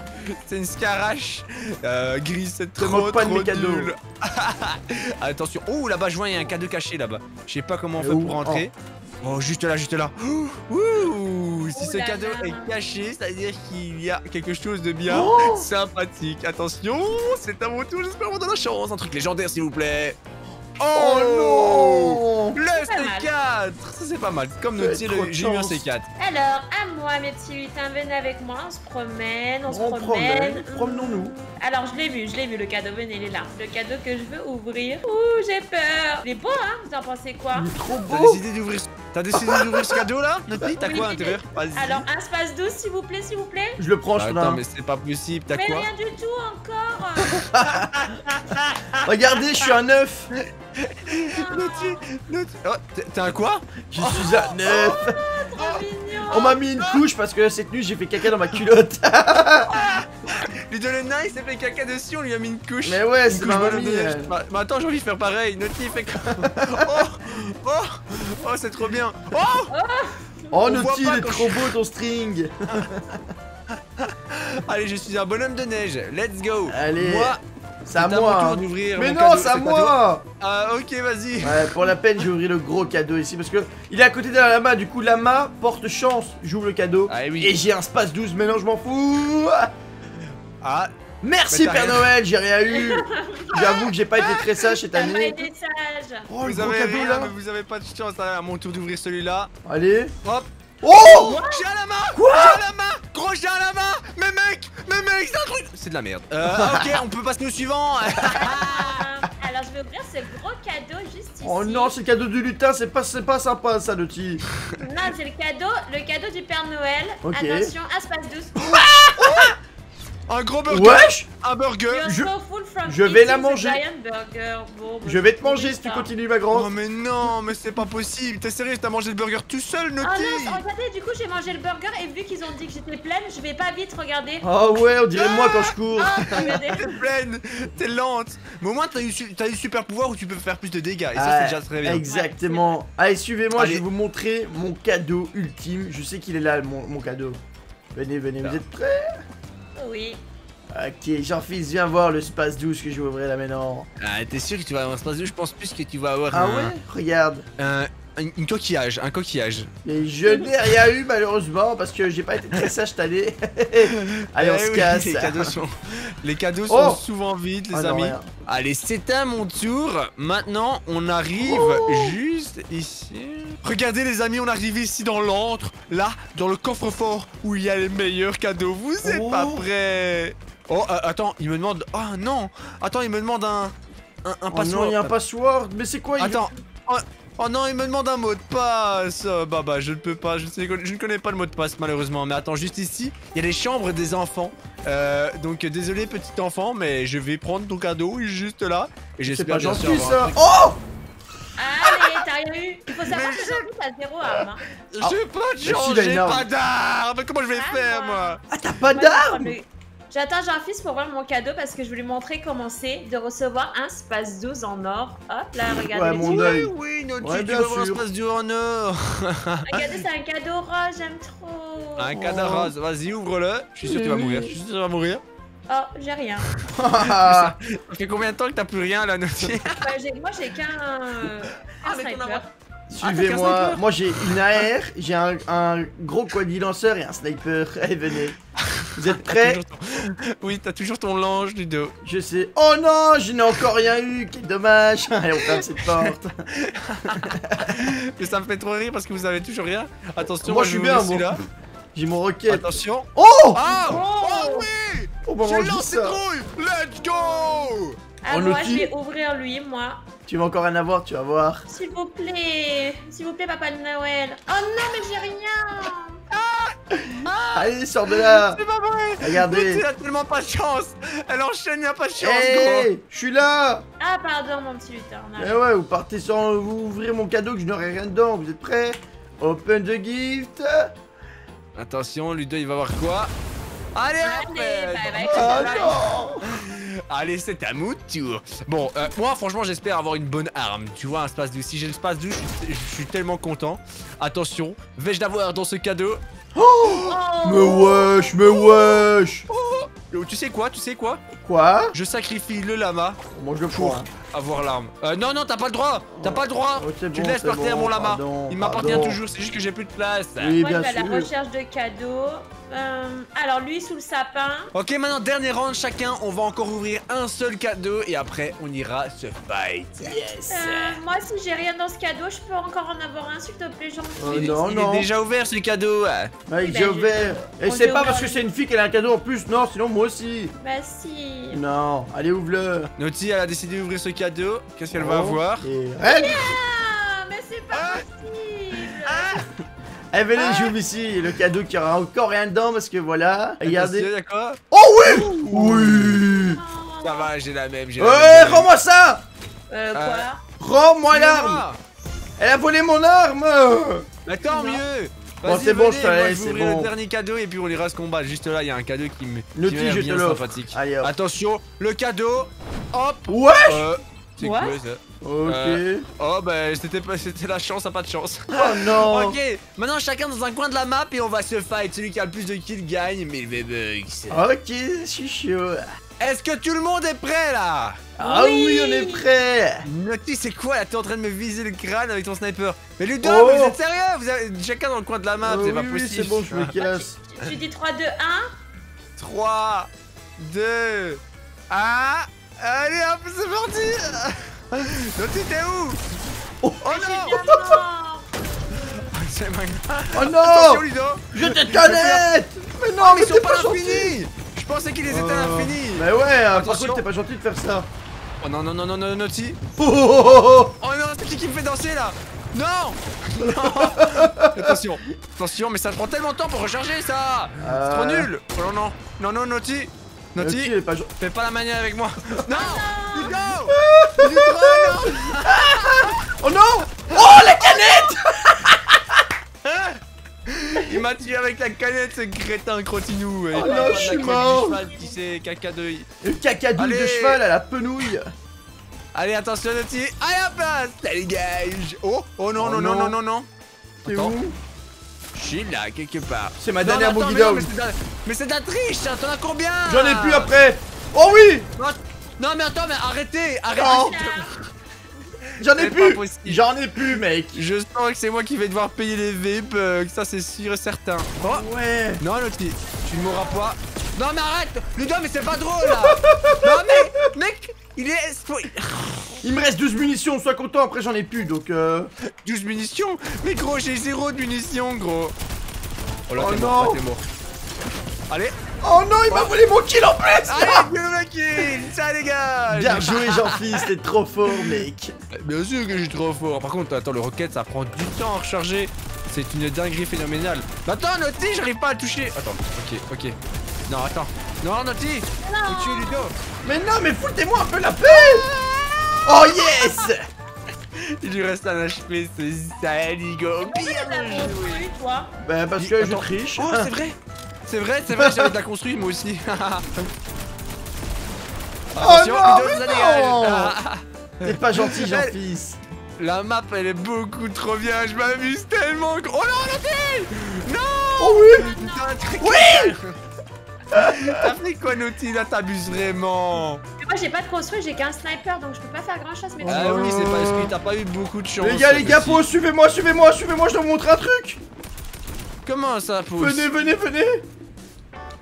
C'est une scarache euh, grise, c'est trop, moque pas de trop mes cadeaux. Attention. Oh, là-bas, je vois, il y a un cadeau caché là-bas. Je sais pas comment on Et fait pour rentrer. Oh, juste là, juste là. Ouh, ouh, si Oh ce cadeau là. est caché, ça veut dire qu'il y a quelque chose de bien Oh sympathique. Attention, c'est à mon tour, j'espère avoir de la chance. Un truc légendaire, s'il vous plaît. Oh non Le pas mal. C4 Ça c'est pas mal, comme a style, trop de j'ai eu un chance. C4. Alors, à moi, mes petits lutins, venez avec moi. On se promène, on, se On promène. promène, promenons-nous. Alors, je l'ai vu, je l'ai vu, le cadeau. Venez, il est là. Le cadeau que je veux ouvrir. Ouh, j'ai peur. Il est beau, hein Vous en pensez quoi? Il est trop T'as beau décidé d'ouvrir T'as décidé d'ouvrir ce cadeau là Notre T'as Oui, quoi à l'intérieur Vas-y. Alors, un space 12, s'il vous plaît, s'il vous plaît. Je le prends, je Attends, mais c'est pas possible, t'as Mais quoi rien du tout encore. Regardez, je suis un œuf Naughty, Naughty. Oh, t'es- t'es un quoi Je suis un œuf Trop mignon. On m'a mis une couche parce que cette nuit j'ai fait caca dans ma culotte. Lui donne le nain, il fait caca dessus, on lui a mis une couche. Mais ouais, c'est couche ma bonhomme mamie. de euh. Bah attends, j'ai envie de faire pareil. Naughty il fait oh, oh, oh, c'est trop bien. Oh, Oh, Naughty, il est trop beau ton string allez, je suis un bonhomme de neige. Let's go. Allez, Moi, c'est à moi hein. Mais non, c'est à moi Ah, ok, vas-y. Ouais, pour la peine, j'ai ouvert le gros cadeau ici parce que il est à côté de la lama. Du coup, lama porte chance. J'ouvre le cadeau. Ah oui. Et j'ai un space 12, mais non, je m'en fous. Ah, Merci Père. Noël, j'ai rien eu. J'avoue que j'ai pas été très sage cette pas année. été sage. Oh, le vous gros avez cadeau rien, là. mais vous avez pas de chance. À mon tour d'ouvrir celui-là. Allez. Hop. Oh J'ai à la main Quoi J'ai à la main Gros, j'ai à la main Mais mec Mais mec, c'est un truc C'est de la merde. Euh, ok, on peut passer au suivant. Ah, alors, je vais ouvrir ce gros cadeau juste ici. Oh non, c'est le cadeau du lutin, c'est pas, c'est pas sympa ça, Naughty. Non, c'est le cadeau, le cadeau du Père Noël. Ok. Attention, à space 12. Un gros burger. Wesh Un burger. You're Je- so full from je vais la manger. giant burger. Bon, bah, Je vais te manger si tu continues, ma Oh grande. mais non, mais c'est pas possible. T'es sérieux, t'as mangé le burger tout seul, Oh Naughty non, regardez, du coup j'ai mangé le burger et vu qu'ils ont dit que j'étais pleine, je vais pas vite, regardez. Oh ouais, on dirait moi quand je cours. Oh, regardez. T'es pleine, t'es lente. Mais au moins t'as eu, eu super pouvoir où tu peux faire plus de dégâts. Et ça Ah, c'est déjà très bien. Exactement. Allez, suivez-moi, je Allez. vais vous montrer mon cadeau ultime. Je sais qu'il est là, mon, mon cadeau. Venez, venez, vous êtes prêts? Oui. Ok, Jean-Fils, viens voir le space 12 que je vais ouvrir là maintenant. Ah t'es sûr que tu vas avoir un espace 2 Je pense plus que tu vas avoir Ah un, ouais? Regarde. un, une, une coquillage, un coquillage. Et je n'ai rien eu malheureusement parce que j'ai pas été très sage cette année. Allez, on Eh se oui, casse. Les cadeaux sont, les cadeaux Oh sont souvent vides, les Ah non, amis. Allez, c'est à mon tour. Maintenant, on arrive Oh. juste ici. Regardez, les amis, on arrive ici dans l'antre. Là, dans le coffre-fort où il y a les meilleurs cadeaux. Vous êtes Oh. pas prêts Oh, euh, attends, il me demande. Ah non Attends, il me demande un. Un, un Oh password. non, il y a un password. Mais c'est quoi il- Attends. Oh, oh non, il me demande un mot de passe. Oh, bah bah, je ne peux pas. Je, sais- je ne connais pas le mot de passe malheureusement. Mais attends, juste ici, il y a les chambres des enfants. Euh, donc désolé petit enfant, mais je vais prendre ton cadeau juste là. Et C'est j'espère pas bien sûr gentil avoir un ça. truc. Oh Allez, t'as rien eu. Il faut savoir Mais que je- Jean-Louis a zéro arme. hein. J'ai pas de chance, j'ai pas d'arme. Comment je vais Ah, faire moi. Ah, t'as pas d'arme J'attends Jean-Fils pour voir mon cadeau parce que je voulais montrer comment c'est de recevoir un space 12 en or. Hop là, regardez. Ouais, les mon petits- œil. Oui, oui, Naughty, Ouais, tu bien vas voir un espace du en or. Regardez, c'est un cadeau rose, j'aime trop. Un cadeau Oh. rose, vas-y, ouvre-le. Je suis sûr que tu vas mourir. Je suis sûr que tu vas mourir. Oh, j'ai rien. Ça fait combien de temps que t'as plus rien là, Naughty Bah, moi, j'ai qu'un euh, Ah. Suivez-moi. Ah, Moi j'ai une AR, j'ai un, un gros quadri lanceur et un sniper. Allez, venez. Vous êtes prêts ton- Oui, t'as toujours ton lange du dos. Je sais. Oh non, je n'ai encore rien eu. Quel dommage. Allez, on ferme cette porte. Mais ça me fait trop rire parce que vous avez toujours rien. Attention, Moi, je suis bien, moi. celui-là. J'ai mon rocket. Attention. Oh Ah Oh. Oh oui Oh, bah, J'ai lancé trouille Let's go Ah, moi, je vais ouvrir lui, moi. Tu vas encore rien avoir, tu vas voir. S'il vous plaît. S'il vous plaît, Papa de Noël. Oh non, mais j'ai rien. Allez, sors de là. C'est pas vrai Regardez. Elle a tellement pas de chance Elle enchaîne, y'a pas de chance, gros Hey, je suis là. Ah, pardon, mon petit lutin. Eh ouais, vous partez sans vous ouvrir mon cadeau que je n'aurai rien dedans. Vous êtes prêts? Open the gift. Attention, Ludo, il va voir quoi? Allez, Allez, après bye bye. Ah non Allez, c'est à mon tour. Bon, euh, moi, franchement, j'espère avoir une bonne arme. Tu vois, un space 12. Si j'ai le space 12, je suis, je suis tellement content. Attention, vais-je l'avoir dans ce cadeau? Oh. Mais wesh, mais wesh Tu sais quoi Tu sais quoi Quoi Je sacrifie le lama Moi je le pour prends. avoir l'arme. Euh, non, non, t'as pas le droit T'as pas le droit Oh, Tu bon, le laisses c'est par terre, bon, mon lama. pardon, Il m'appartient toujours, c'est juste que j'ai plus de place. Oui, Moi, je bien vais à la sûr. recherche de cadeaux. Euh, alors, lui, sous le sapin. Ok, maintenant, dernier round, chacun, on va encore ouvrir un seul cadeau et après, on ira se fight. Yes Euh, moi, si j'ai rien dans ce cadeau, je peux encore en avoir un, s'il te plaît, gentil. Il, non, il non. est déjà ouvert, ce cadeau. Ouais, Oui, j'ai bah, ouvert. Et on c'est pas parce que c'est une fille qu'elle a un cadeau en plus, non, sinon moi aussi. Bah, si. Non, allez, ouvre-le. Naughty, elle a décidé d'ouvrir ce cadeau. Qu'est-ce qu'elle va Oh, avoir et- Hey, Ah, mais c'est pas Ah. possible. Eh, venez, Ah. j'ouvre ici le cadeau qui aura encore rien dedans parce que voilà. Regardez. Quoi Oh oui Oui Oh. Ça va, j'ai la même, j'ai la Ouais, même. rends-moi ça Euh, quoi? Rends-moi l'arme. Elle a volé mon arme tant Non. mieux Bon, c'est bon, je te laisse, vais c'est ouvrir bon. le dernier cadeau et puis on ira se combattre. Juste là, il y a un cadeau qui me. m'a l'air je te bien l'offre. sympathique. Allez, hop. Attention, le cadeau. Hop Ouais Euh. C'est quoi ça Ok. Euh, Oh bah c'était pas c'était la chance, à pas de chance. Oh non Ok, maintenant chacun dans un coin de la map et on va se fight. Celui qui a le plus de kills gagne 1000 V-Bucks. Ok, je suis chaud. Est-ce que tout le monde est prêt là? Ah oui, Oui. on est prêt Naughty, c'est quoi là? T'es en train de me viser le crâne avec ton sniper. Mais Ludo, Oh. vous êtes sérieux? Vous avez... Chacun dans le coin de la map, Oh, c'est oui, pas oui, possible. c'est bon, je me casse. Tu dis 3, 2, 1 3, 2, 1. Allez hop, c'est parti Naughty, t'es où? Oh. Oh non. C'est Oh Attention non Ludo Je te connais Mais non, Oh, mais mais ils sont t'es pas pas Je pensais qu'ils étaient à Euh, l'infini Mais ouais, par Attention. contre, t'es pas gentil de faire ça. Oh non, non, non, non, non, Naughty. Oh, oh, oh, oh. Oh non, c'est qui qui me fait danser là? Non! Non! Attention, attention, mais ça prend tellement de temps pour recharger ça! C'est trop Euh, nul! Oh non, non, non, non, Naughty. Naughty, pas fais pas la manière avec moi. Non! Ah Oh non! Oh, la canette Il m'a tué avec la canette, ce crétin crotinou Oh non, je suis mort. Tu sais, caca de... Le cacadouille de cheval à la penouille. Allez, attention, Naughty. Allez, hop là. Ça dégage Oh, oh non, Oh non, non, non. non, non, non. T'es Attends. où Je suis là, quelque part. C'est ma Non, dernière attends, boogie mais non, down. mais c'est de la- c'est triche, hein, t'en as combien? J'en ai plus après. Oh oui Non, non, mais attends, mais arrêtez, arrêtez J'en ai plus. J'en ai plus, mec Je sens que c'est moi qui vais devoir payer les VP, ça c'est sûr et certain. Oh Ouais Non, Naughty, tu ne mourras pas. Non, mais arrête Ludo, mais c'est pas drôle là Non, mais mec, il est. Il me reste 12 munitions, sois content, après j'en ai plus, donc euh... 12 munitions? Mais gros, j'ai zéro de munitions, gros Oh là, Oh t'es mort, t'es mort. Allez, Oh non, il m'a volé mon kill en plus allez, le kill Ça dégage Bien joué, Jean-Fils, t'es trop fort, mec Bien sûr que je suis trop fort. Par contre, attends, le rocket, ça prend du temps à recharger. C'est une dinguerie phénoménale. Attends, Naughty, j'arrive pas à le toucher. Attends, ok, ok. Non, attends. Non, Naughty Faut tuer Ludo Mais non, mais foutez-moi un peu la paix Oh yes Il lui reste un HP, c'est ça, Ligo. T'as construit, toi Bah parce que je triche Oh, c'est vrai C'est vrai, c'est vrai, j'avais de la construire moi aussi. Attention, non, mais non. T'es pas gentil, Jean-Fils La map, elle est beaucoup trop bien, je m'amuse tellement. Oh non, Naughty Non Oh oui Oui T'as fait quoi, Naughty Là, t'abuses vraiment. Mais Moi j'ai pas de construit, j'ai qu'un sniper donc je peux pas faire grand chose. Mais Ah oui, c'est parce que t'as pas eu beaucoup de chance. Les gars, les gars, suivez-moi, suivez-moi, suivez-moi, je dois vous montrer un truc Comment ça, pousse Venez, venez, venez